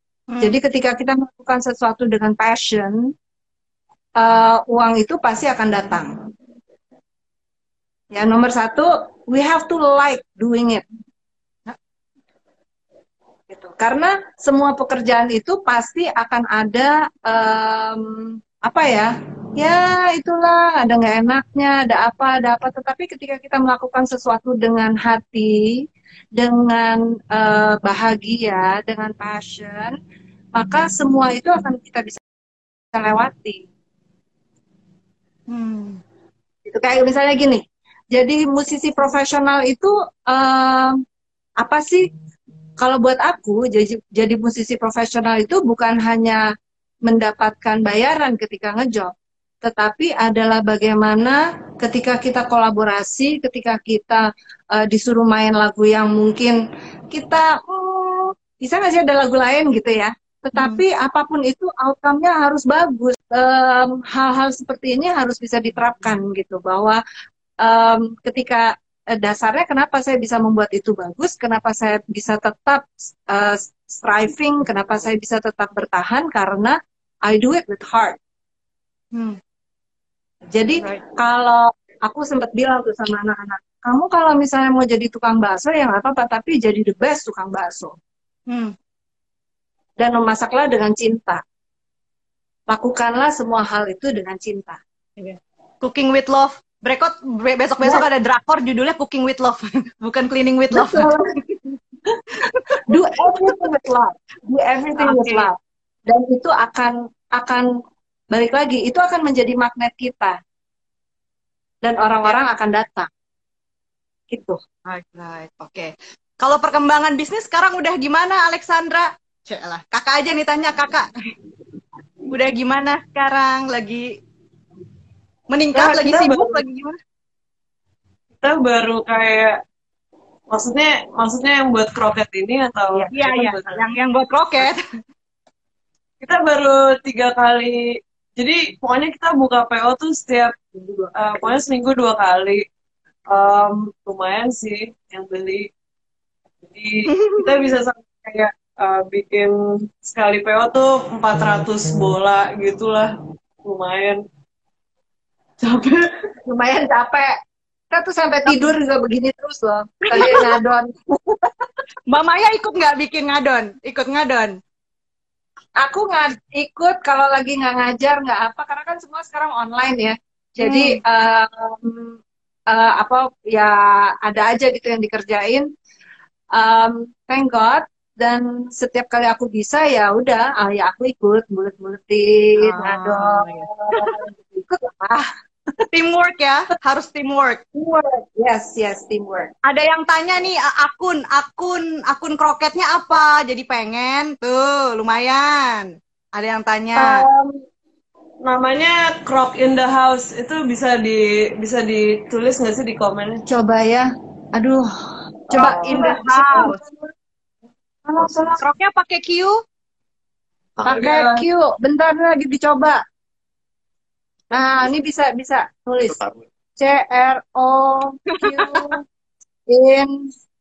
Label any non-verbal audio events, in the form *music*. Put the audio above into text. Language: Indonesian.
Hmm. Jadi ketika kita melakukan sesuatu dengan passion, eh, uang itu pasti akan datang. Ya, nomor satu, we have to like doing it. Gitu. Karena semua pekerjaan itu pasti akan ada em, apa ya? Ya itulah ada nggak enaknya, ada apa, ada apa. Tetapi ketika kita melakukan sesuatu dengan hati, dengan eh, bahagia, dengan passion, maka semua itu akan kita bisa lewati. Hmm. Gitu kayak misalnya gini. Jadi musisi profesional itu em, apa sih? Kalau buat aku jadi jadi musisi profesional itu bukan hanya mendapatkan bayaran ketika ngejob, tetapi adalah bagaimana ketika kita kolaborasi, ketika kita eh, disuruh main lagu yang mungkin kita hmm, bisa nggak sih ada lagu lain gitu ya. Tetapi apa pun itu outcome-nya harus bagus. Hal-hal seperti ini harus bisa diterapkan gitu bahwa em, ketika eh, dasarnya kenapa saya bisa membuat itu bagus, kenapa saya bisa tetap eh, striving, kenapa saya bisa tetap bertahan karena I do it with heart. Hmm. Jadi Right. kalau aku sempat bilang tuh sama anak-anak, kamu kalau misalnya mau jadi tukang bakso ya nggak apa-apa, tapi jadi the best tukang bakso Hmm. dan memasaklah dengan cinta. Lakukanlah semua hal itu dengan cinta. Cooking with love. Brekot be- besok-besok ada drakor judulnya Cooking with Love, *laughs* bukan Cleaning with Love. Do everything with love. Do everything with Oke. love. Dan itu akan akan balik lagi, itu akan menjadi magnet kita. Dan orang-orang akan datang. Gitu. Right, right. Oke. Kalau perkembangan bisnis sekarang udah gimana, Alexandra? Celah, kakak aja nih tanya kakak. Udah gimana sekarang? Lagi meningkat, Ya, lagi sibuk, baru- lagi gimana? Kita baru kayak maksudnya maksudnya yang buat kroket ini atau Iya, iya. buat- Yang yang buat roket. kita baru tiga kali jadi pokoknya kita buka PO tuh setiap eh, pokoknya seminggu dua kali Em, lumayan sih yang beli jadi *laughs* kita bisa sampai kayak eh, bikin sekali PO tuh 400 bola gitulah lumayan capek Lumayan capek. Kita tuh sampai tidur juga begini terus loh. Kayak ngadon. *laughs* Mbak Maya ikut nggak bikin ngadon? Ikut ngadon. Aku nggak ikut kalau lagi nggak ngajar nggak apa karena kan semua sekarang online ya. Jadi em, eh, apa ya ada aja gitu yang dikerjain. Em, thank God dan setiap kali aku bisa ya udah ah, ya aku ikut bulet-buletin Ah, ngadon ikut lah Teamwork ya, harus teamwork. teamwork yes yes teamwork Ada yang tanya nih akun akun akun kroketnya apa? Jadi pengen tuh lumayan. Ada yang tanya. Em, namanya Croc in the House itu bisa di bisa ditulis nggak sih di komen coba ya aduh coba Krok in the house. Kroknya pakai Q? pakai Q bentar lagi dicoba nah ini bisa bisa tulis C R O Q in